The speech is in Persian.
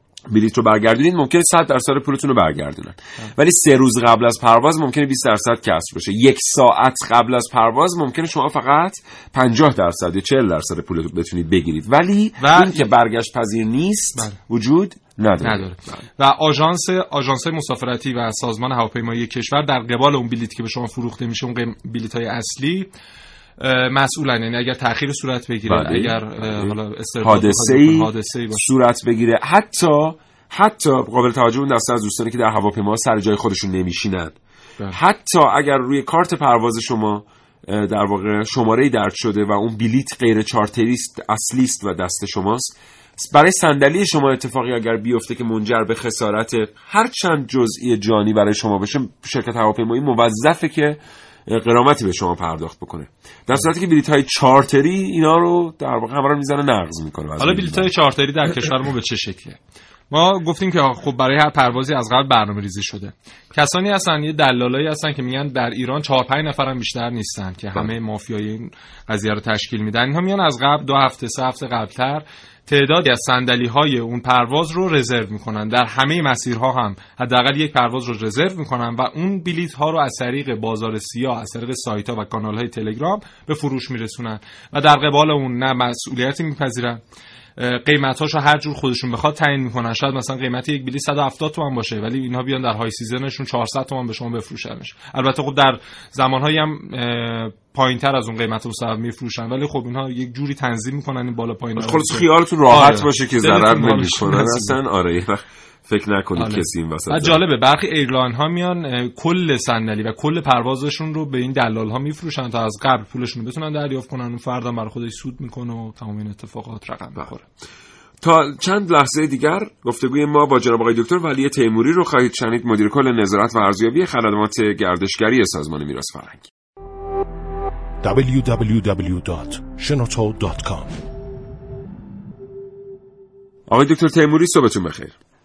بلیت رو برگردونید ممکنه 100 درصد پولتون رو برگردونن. ولی سه روز قبل از پرواز ممکنه 20 درصد کسر بشه یک ساعت قبل از پرواز ممکنه شما فقط 50 درصد یا 40 درصد پول رو بتونید بگیرید. ولی و- این که برگشت پذیر نیست بله. وجود نداره, نداره. و آژانس آژانس مسافرتی و سازمان هواپیمایی کشور در قبال اون بلیت که به شما فروخته میشه اون بلیت های اصلی مسئولن یعنی اگر تاخیر صورت بگیره بله. اگر بله. حالا حادثه‌ای باشه صورت بگیره حتی حتی قابل توجه اون دسته از دوستانی که در هواپیما سر جای خودشون نمیشینن بله. حتی اگر روی کارت پرواز شما در واقع شماره درد شده و اون بلیت غیر چارتریست اصلی است و دست شماست برای صندلی شما اتفاقی اگر بیفته که منجر به خسارت هر چند جزئی جانی برای شما بشه شرکت هواپیمایی موظفه که قرامتی به شما پرداخت بکنه. در صورتی که بلیط های چارتری اینا رو در واقع همه رو می‌زنه نقض می‌کنه. حالا بلیط های چارتری در کشور ما به چه شکله ما گفتیم که خب برای هر پروازی از قبل برنامه ریزی شده. کسانی هستن یه دلالایی هستن که میگن در ایران چهار پنج نفر هم بیشتر نیستن که همه مافیای این قضیه رو تشکیل میدن. اینها میان از قبل دو هفته سه هفته قبلتر تعدادی از صندلی های اون پرواز رو رزرو می‌کنن. در همه مسیرها هم. حداقل یک پرواز رو رزرو می‌کنن و اون بلیت ها رو از طریق بازار سیاه از طریق سایت ها و کانال های تلگرام به فروش میرسونن. و در قبال اون نه مسئولیتی میپذیرن. قیمتاشو هر جور خودشون بخواد تعیین می‌کنن. شاید مثلا قیمت یک بلیط 170 تومن باشه ولی اینها بیان در های سیزنشون 400 تومن به شما بفروشنش. البته خب در زمانهایی هم پایین تر از اون قیمت رو صاحب میفروشن ولی خب اینها یک جوری تنظیم می‌کنن این بالا پایین خلاص خیالتون راحت آره. باشه که ضرر نمی‌کنن. اصلا آره. فکر نکنید آره. کسی این وسط و جالبه. برخی ایرلاین ها میان کل صندلی و کل پروازشون رو به این دلال ها میفروشن تا از قبل پولشون رو بتونن دریافت کنن اون فردا برای خودش سود می‌کنه و تمام این اتفاقات رقم بخوره تا چند لحظه دیگر گفتگوی ما با جناب آقای دکتر ولی تیموری رو خواهید شنید. مدیر کل نظارت و ارزیابی خدمات گردشگری سازمان میراث فرهنگی www.shenoto.com آقای دکتر تیموری صبحتون بخیر.